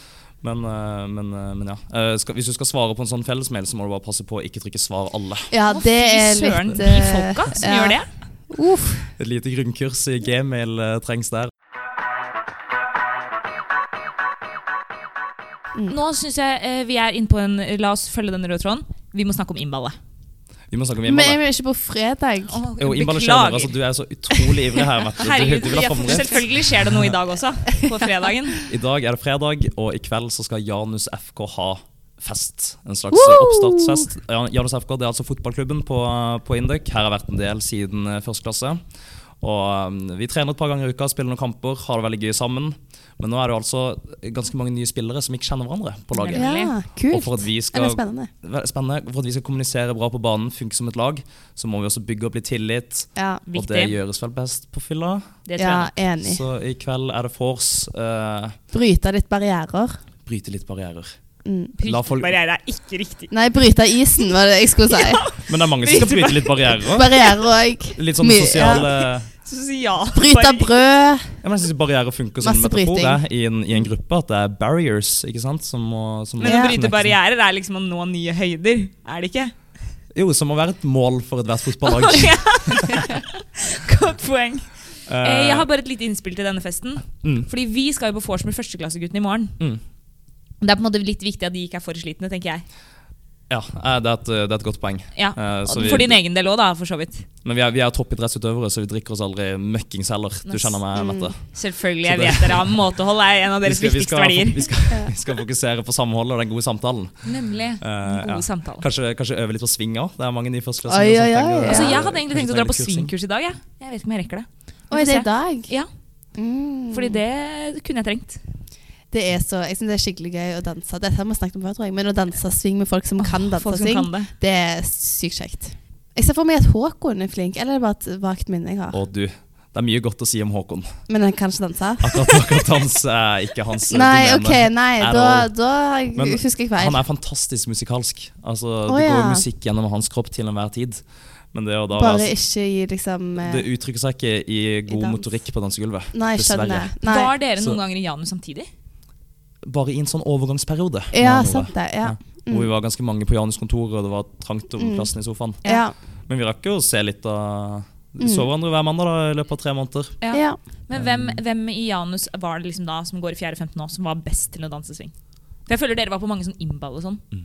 Men, eh, men, eh, men ja. Eh, Skal, hvis du skal svare på en sånn fellesmail, så må du bare passe på å ikke trykke 'svar alle'. ja, Å, det fy er søren, litt de eh, folka som ja. gjør det. Uff. Et lite grunnkurs i gmail eh, trengs der. Nå syns jeg eh, vi er inne på en La oss følge den røde tråden. Vi må snakke om Imbala. Vi må snakke om Men er innballet. vi ikke på fredag? Jo, innballet skjer nå. Altså, du er så utrolig ivrig her. Mette. Du, du Herregud, vil ha ja, for- framdrift. selvfølgelig skjer det noe i dag også. På fredagen. I dag er det fredag, og i kveld så skal Janus FK ha fest. En slags Woo! oppstartsfest. Jan- Janus FK det er altså fotballklubben på, på Induk. Her har vært en del siden eh, første klasse. Og um, Vi trener et par ganger i uka, spiller noen kamper, har det veldig gøy sammen. Men nå er det jo altså ganske mange nye spillere som ikke kjenner hverandre på laget. Ja, Og for kult. at vi skal Eller spennende. Vel, Spennende. For at vi skal kommunisere bra på banen, funke som et lag, så må vi også bygge opp litt tillit. Ja, Og det Viktig. gjøres vel best på fylla. Det tror ja jeg. enig. Så i kveld er det vors. eh, Bryte litt barrierer. bryte litt barrierer. Mm. La folk- Barriere er ikke riktig. Nei, bryte isen, var det jeg skulle si. Men det er mange som skal bryte litt barrierer. Barrierer òg. Litt sånn Mye, sosiale Sosial Bryte barriere. brød. Jeg mener, jeg synes barrierer funker som en Masse metafor bryting. jeg, i, en, i en gruppe. At det er barriers ikke sant? som må, som må Men å Ja. bryte barrierer er liksom å nå nye høyder, er det ikke? Jo, som må være et mål for ethvert fotballag. Godt poeng. Eh, jeg har bare et lite innspill til denne festen. mm, Fordi vi skal jo på vors med førsteklasseguttene i morgen. mm. Det er på en måte litt viktig at de ikke er for slitne, tenker jeg. Ja, eh, det er, et, det er et godt poeng. Ja. Eh, så for vi- din egen del òg, da, for så vidt. Men vi er, vi er toppidrettsutøvere, så vi drikker oss aldri møkkings heller. Du Nice. kjenner meg, Mette. Selvfølgelig. Så Jeg det- vet dere har måtehold er en av deres vi, viktigste skal, verdier. vi, skal, vi skal fokusere på samholdet og den gode samtalen. Nemlig. Eh, Den ja. gode samtalen. Kanskje, kanskje øve litt på sving òg. Det er mange nye Oi, førsteklassinger. som oi, oi. trenger å- Altså, Ja. jeg hadde egentlig tenkt å dra på Kanskje litt kursing. swingkurs i dag. Jeg. jeg vet ikke om jeg rekker det. Oi, det er i dag. Ja, Mm. fordi det kunne jeg trengt. Det er så, jeg synes det er skikkelig gøy å danse. Dette har vi snakket om før, tror jeg. Men å danse swing med folk som kan danse Folk som swing, kan det. det er sykt kjekt. Jeg ser for meg at Håkon er flink, eller er det bare et vagt minne jeg har. Og du, det er mye godt å si om Håkon. Men han kan ikke danse. Akkurat akkurat hans er ikke hans eh, Nei, domene. ok, nei, Er da, det- da Men husker jeg Han feil. er fantastisk musikalsk. Altså, Å, det går ja. musikk gjennom hans kropp til enhver tid. Men det, å da, Bare være- ikke gi liksom eh, det uttrykker seg ikke i god dans. motorikk på dansegulvet. Nei, dessverre. skjønner. Nei. Var dere Så- noen ganger i Janus samtidig? Bare i en sånn overgangsperiode. med Ja, andre ord, sant Mm. det. Ja. Hvor vi var ganske mange på Janus kontor, og det var trangt om Mm. plassen i sofaen. Ja. Men vi rakk jo å se litt av Mm. Vi så hverandre hver mandag da, i løpet av tre måneder. ja. Men hvem, hvem i Janus var det liksom da som går i 4.-15 nå, som var best til å danse swing? For jeg føler dere var på mange sånn innball og sånn.